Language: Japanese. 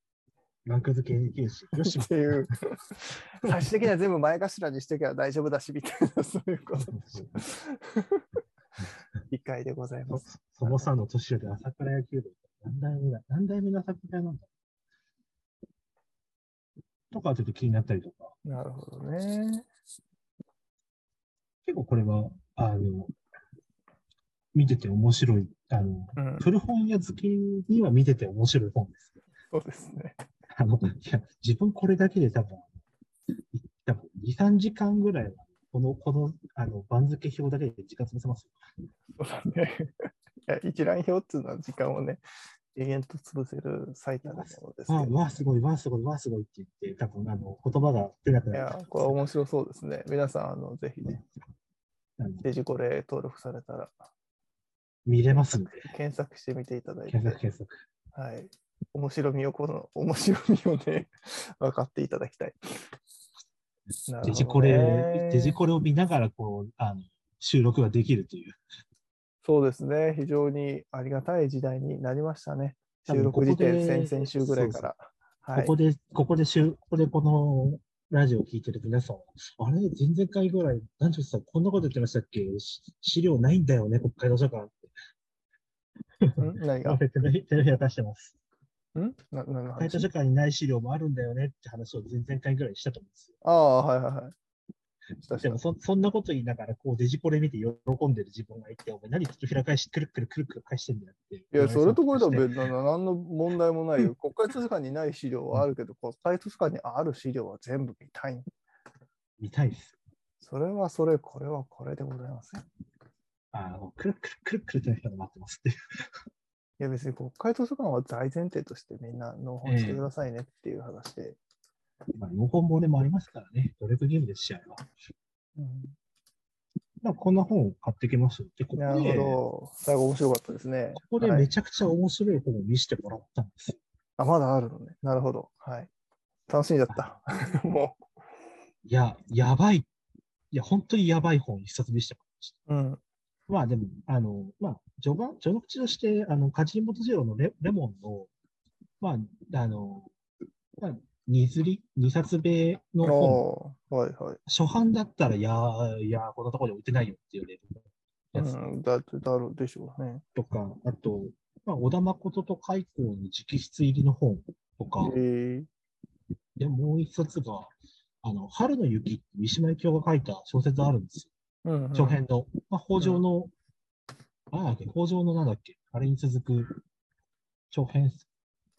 ランク付けに行けるし、 よしっ、ていう、最終的には全部前頭にしときゃ大丈夫だし、みたいな、そういうことでしょ。理解でございます。そその3の年より朝倉野球部、何代目だ、何代目の朝倉なんだ。とかちょっと気になったりとか、なるほどね。結構これは、あの、見てて面白い、あの、うん、古本屋好きには見てて面白い本です。そうですね。あの、いや、自分これだけで多分、い多分2、3時間ぐらいは、この、この、あの、番付表だけで時間潰せますよ。そうだね。いや一覧表っていうのは時間をね、永遠と潰せる最たるものですわあ、けど。わあ、すごい、わあ、すごい、わあ、すごいって言って、多分、あの、言葉が出なくいなやる。、これは面白そうですね。皆さん、あのぜひね、あのデジコレ登録されたら、見れますんで、検索してみていただいて、検索、検索。はい。面白みを、この 面白みをね、分かっていただきたい。なるほどねデジコレ、デジコレを見ながら、こう、あの、収録ができるという。そうですね。非常にありがたい時代になりましたね。多収分録時こ点、こ先で々週ぐらいから。はい。ここで、ここで収、ここでこのラジオを聞いてる皆さんは、あれ前々回ぐらい、南條さん、こんなこと言ってましたっけし資料ないんだよね、国会図書館って。ん何があんれ、テレビ、テレビは出してます。な何の国会図話書館にない資料もあるんだよねって話を前々回ぐらいしたと思うんですよ。ああ、はいはいはい。したしでたもそ、そんなこと言いながら、こう、デジコレ見て喜んでる自分がいて、お前何ずっと開かし、くるくるくるくる返してんだよって。いや、それとこれとは別別だな。何の問題も ないよ。国会図書館にない資料はあるけど、国会図書館にある資料は全部見たい。見たいです。それはそれ、これはこれでございますよ。あの、くるくるくるくるってな人が待ってますって。いや別に国会図書館は大前提としてみんな納本してくださいねっていう話で。まあ、4本もでもありますからね。努力義務です、試合は。まあ、こんな本を買ってきました。で、ここなるで、こほど。最後面白かったですね。こではいめちゃくちゃ面白い本を見せてもらったんですよ。あ、まだあるのね。なるほど。はい。楽しんじゃ った。もいや、やばい。いや、本当にやばい本を一冊見せてもらいました。う。うん。まあでも、あの、まあ、序盤、序の口として、あの、カジモトジロのレレモンの、まあ、あの、まあ、二釣り、二冊米の本、おーはいはい。初版だったら、いやー、いやー、こんなところに置いてないよっていうレベうルのやつん、だってだろうでしょうね。とか、あと、まあ、小田誠と開口の直筆入りの本とか、えー、で、もう一冊が、あの、春の雪って三島由紀夫が書いた小説あるんですうん、うん。よ。長編の。まあ、北条の、なんだっけ、北条のなんだっけ、あれに続く長編